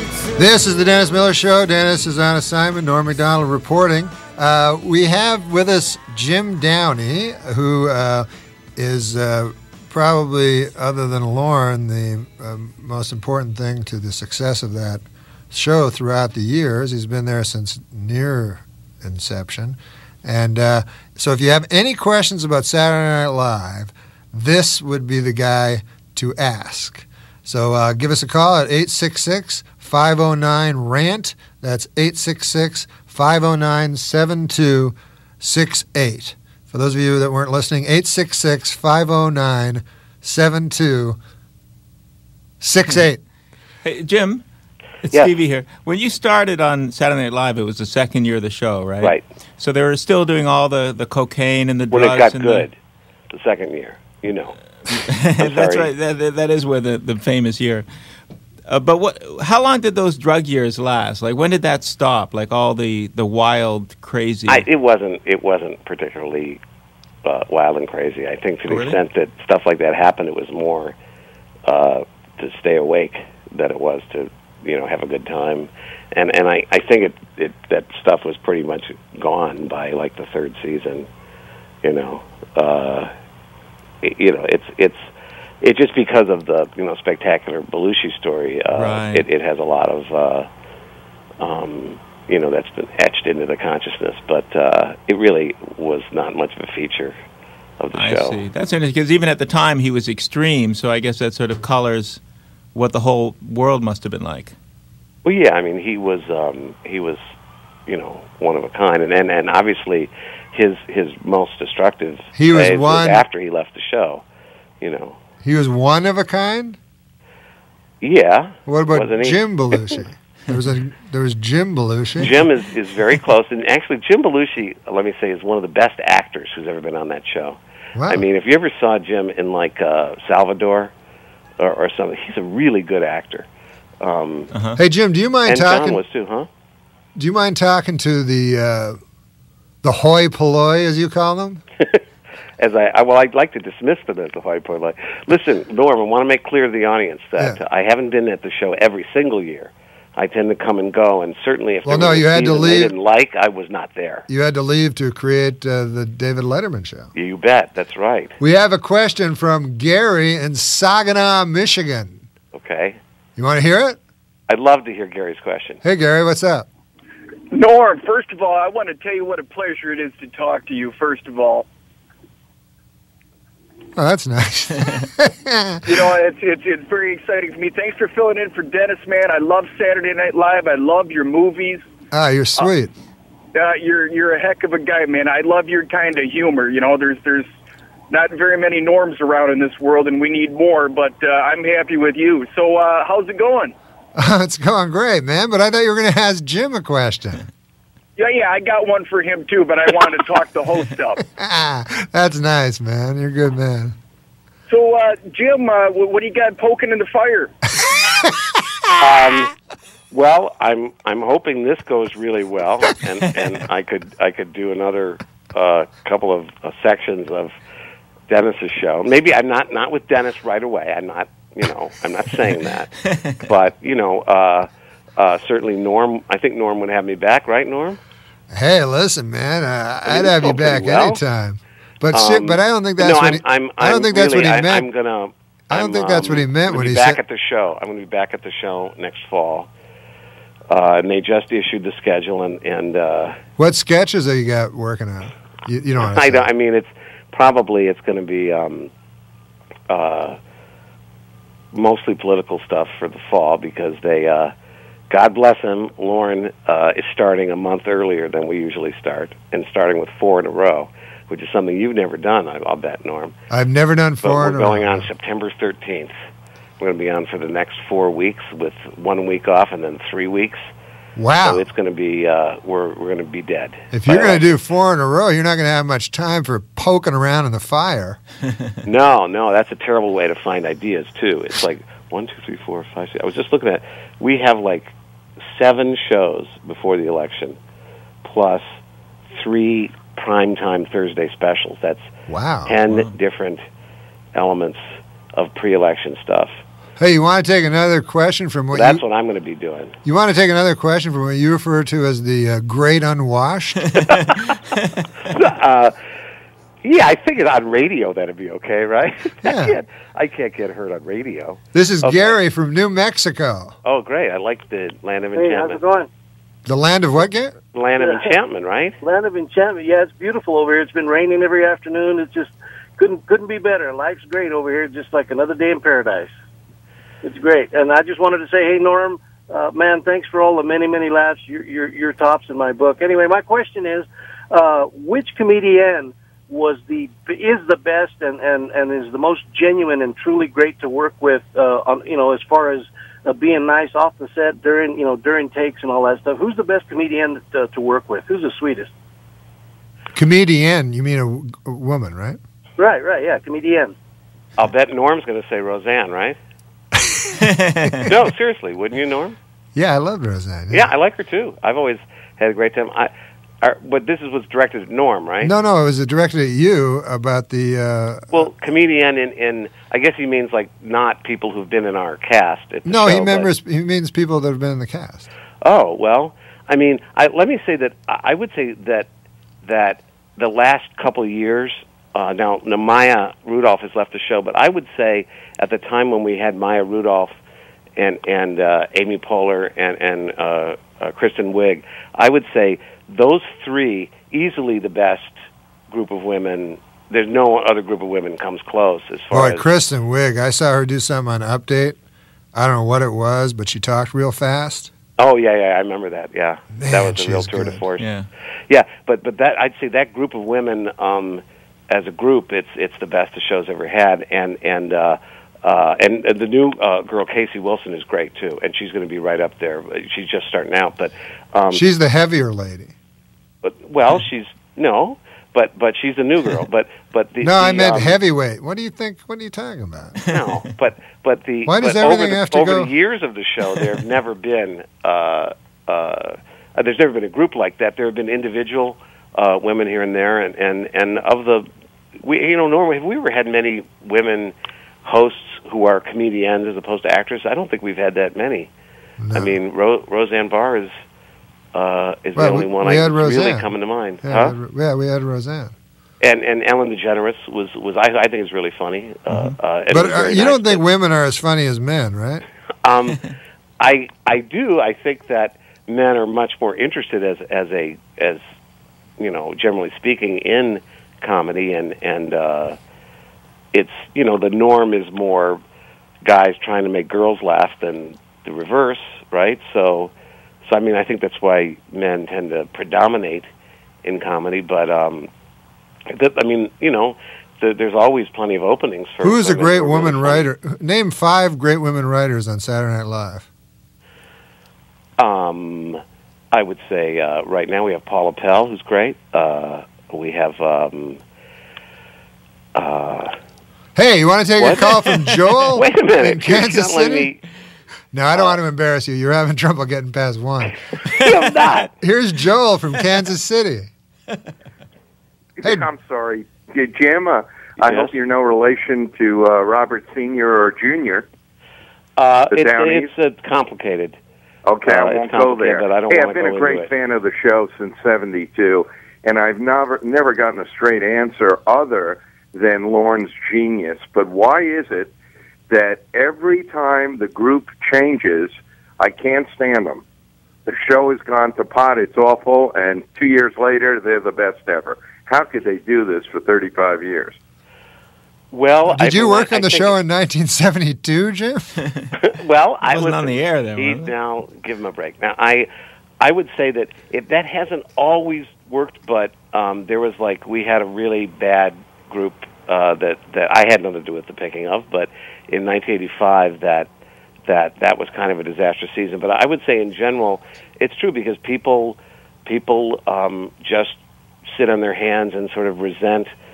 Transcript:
This is the Dennis Miller Show. Dennis is on assignment. Norm Macdonald reporting. Uh, we have with us Jim Downey, who uh, is uh, probably, other than Lorne, the um, most important thing to the success of that show throughout the years. He's been there since near inception. And uh, so if you have any questions about Saturday Night Live, this would be the guy to ask. So uh, give us a call at 866 509 RANT. That's 866 509 7268. For those of you that weren't listening, 866 509 7268. Hey, Jim. It's Yes. Stevie here. When you started on Saturday Night Live, it was the second year of the show, right? Right. So they were still doing all the, the cocaine and the When drugs. it got and good, the second year, you know. That's right. That, that- that is where the, the famous year. Uh, but what? How long did those drug years last? Like when did that stop? Like all the, the wild, crazy. I, it wasn't. It wasn't particularly uh, wild and crazy. I think to the really? extent that stuff like that happened, it was more uh, to stay awake than it was to you know have a good time. And and I I think it, it that stuff was pretty much gone by like the third season. You know, uh, you know it's it's. It just because of the you know spectacular Belushi story, uh, Right. it, it has a lot of uh, um, you know that's been etched into the consciousness. But uh, it really was not much of a feature of the I show. see. That's interesting because even at the time he was extreme. So I guess that sort of colors what the whole world must have been like. Well, yeah, I mean he was um, he was you know one of a kind, and and, and obviously his his most destructive He was phase one- after he left the show. You know, He was one of a kind? yeah. What about Jim Belushi? there was a there was Jim Belushi. Jim is, is very close, and actually, Jim Belushi, let me say, is one of the best actors who's ever been on that show. Wow. I mean, if you ever saw Jim in like uh, Salvador or, or something, he's a really good actor. Um, hey Jim, do you mind and talking? John was too, huh? Do you mind talking to the uh, the hoi polloi, as you call them? As I, I well, I'd like to dismiss them as the high polloi. Listen, Norm, I want to make clear to the audience that Yeah. I haven't been at the show every single year. I tend to come and go, and certainly if Well, no, you had to leave- didn't like. I was not there. You had to leave to create uh, the David Letterman show. You bet. That's right. We have a question from Gary in Saginaw, Michigan. Okay. You want to hear it? I'd love to hear Gary's question. Hey Gary, what's up? Norm, first of all, I want to tell you what a pleasure it is to talk to you, first of all. Oh, that's nice. You know, it's, it's, it's very exciting for me. Thanks for filling in for Dennis, man. I love Saturday Night Live. I love your movies. ah, you're sweet. Uh, you're, you're a heck of a guy, man. I love your kind of humor. You know, there's, there's not very many norms around in this world, and we need more, but uh, I'm happy with you. So, uh, how's it going? it's going great, man. But I thought you were going to ask Jim a question. Yeah, yeah, I got one for him, too, but I wanted to talk the host up. Ah, that's nice, man. You're a good man. So, uh, Jim, uh, what do you got poking in the fire? Um, well, I'm I'm hoping this goes really well, and and I could I could do another uh, couple of uh, sections of Dennis's show. Maybe I'm not not with Dennis right away. I'm not you know I'm not saying that, but you know uh, uh, certainly Norm. I think Norm would have me back, right, Norm? Hey, listen, man, uh, I mean, I'd have you back well. anytime. But shit, Um, but I don't think that's no, what I'm, he, I'm, I don't I'm think that's really, what he meant. I'm gonna. I don't I'm, think that's what he um, meant gonna when be he back said- at the show. I'm going to be back at the show next fall, uh, and they just issued the schedule, and and uh, What sketches are you got working on? You, you don't. I don't. I mean, it's probably it's going to be um, uh, mostly political stuff for the fall because they. Uh, God bless him. Lorne uh, is starting a month earlier than we usually start, and starting with four in a row, which is something you've never done. I, I'll bet, Norm. I've never done four But four. we're going on September 13th. We're going to be on for the next four weeks with one week off and then three weeks. Wow. So it's going to be uh, we're we're going to be dead. if you're going uh, to do four in a row, you're not going to have much time for poking around in the fire. no, no, that's a terrible way to find ideas too. It's like one, two, three, four, five, six. I was just looking at. We have like seven shows before the election, plus three primetime Thursday specials. That's Wow. ten different elements of pre-election stuff. Hey, you want to take another question from what That's you, what I'm going to be doing. you want to take another question from what you refer to as the uh, great unwashed? uh, yeah, I figured on radio that'd be okay, right? Yeah. I can't, I can't get hurt on radio. this is Okay. Gary from New Mexico. Oh, great! I like the land of enchantment. Hey, how's it enchantment. going? The land of what, Gary? Land of enchantment, right? Land of enchantment. Yeah, it's beautiful over here. It's been raining every afternoon. It's just couldn't couldn't be better. Life's great over here. Just like another day in paradise. It's great. And I just wanted to say, hey Norm, uh, man, thanks for all the many many laughs. Your your your tops in my book. Anyway, my question is, uh, which comedian was the is the best and and and is the most genuine and truly great to work with? Uh, on you know, as far as uh, being nice off the set during you know during takes and all that stuff. Who's the best comedian to, to work with? Who's the sweetest? Comedian, you mean a, w- a woman, right? Right, right, yeah, comedian. I'll bet Norm's going to say Roseanne, right? No, seriously, wouldn't you, Norm? Yeah, I loved Roseanne. Yeah, I like her too. I've always had a great time. I, but this is was directed at Norm, right? No, no, it was directed at you about the. Uh, Well, comedian in, in I guess he means like not people who've been in our cast. At the no, he show, but- members. He means people that have been in the cast. Oh well, I mean, I, let me say that I I would say that that the last couple years. Uh, now, now, Maya Rudolph has left the show, but I would say at the time when we had Maya Rudolph and and uh, Amy Poehler and and uh, uh, Kristen Wiig, I would say those three easily the best group of women. There's no other group of women comes close as far Boy, as Kristen Wiig. I saw her do something on Update. I don't know what it was, but she talked real fast. Oh yeah, yeah, I remember that. Yeah, Man, that was a real was tour de force. Yeah. Yeah, but but that I'd say that group of women, um, as a group, it's it's the best the show's ever had, and and uh, uh, and, and the new uh, girl Casey Wilson is great too, and she's going to be right up there. She's just starting out, but um, She's the heavier lady. but well, she's no, but but she's the new girl. But but the No, I meant um, heavyweight. What do you think? What are you talking about? no, but but the Why does everything the, have to over go- the years of the show, there have never been uh, uh, there's never been a group like that. There have been individual uh, women here and there, and and and of the we you know normally have we ever had many women hosts who are comedians as opposed to actors? I don't think we've had that many. No. I mean, Ro- Roseanne Barr is uh, is Well, the only we- one we I had really coming to mind. yeah, huh? had, yeah, we had Roseanne. And and Ellen DeGeneres was was I, I think is really funny. Uh, uh, Mm-hmm. But uh, you nice, don't think but- women are as funny as men, right? Um, I I do. I think that men are much more interested as as a as you know generally speaking in comedy and and uh, it's you know the norm is more guys trying to make girls laugh than the reverse, right? So so I mean I think that's why men tend to predominate in comedy, but um, that, I mean you know. th there's always plenty of openings for. Who's a great who are really woman writer? Name five great women writers on Saturday Night Live. Um, I would say uh, right now we have Paula Pell, who's great. Uh, we have um, uh, Hey, you want to take What? a call from Joel Wait a minute. You're Kansas City? me No, I don't want to embarrass you. You're having trouble getting past one. I'm not. Here's Joel from Kansas City. Hey. I'm sorry, Yeah, Jim. Uh, I Yes? hope you're no relation to uh, Robert Senior or Junior. Uh, The it's it's uh, complicated. Okay, Uh, I won't go there. But I don't hey, I've been a great fan of the show since '72, and I've never never gotten a straight answer other than Lorne's genius. But why is it that every time the group changes, I can't stand them? The show has gone to pot. It's awful, and two years later, they're the best ever. How could they do this for 35 years? Well, Did I, you work I on the show in 1972, Jim? Well, I wasn't was on the air then, He, now, give him a break. Now, I, I would say that if that hasn't always worked, but um, there was like we had a really bad group uh, that that I had nothing to do with the picking of, but in 1985 that that that was kind of a disastrous season. But I would say in general, it's true because people people um, just sit on their hands and sort of resent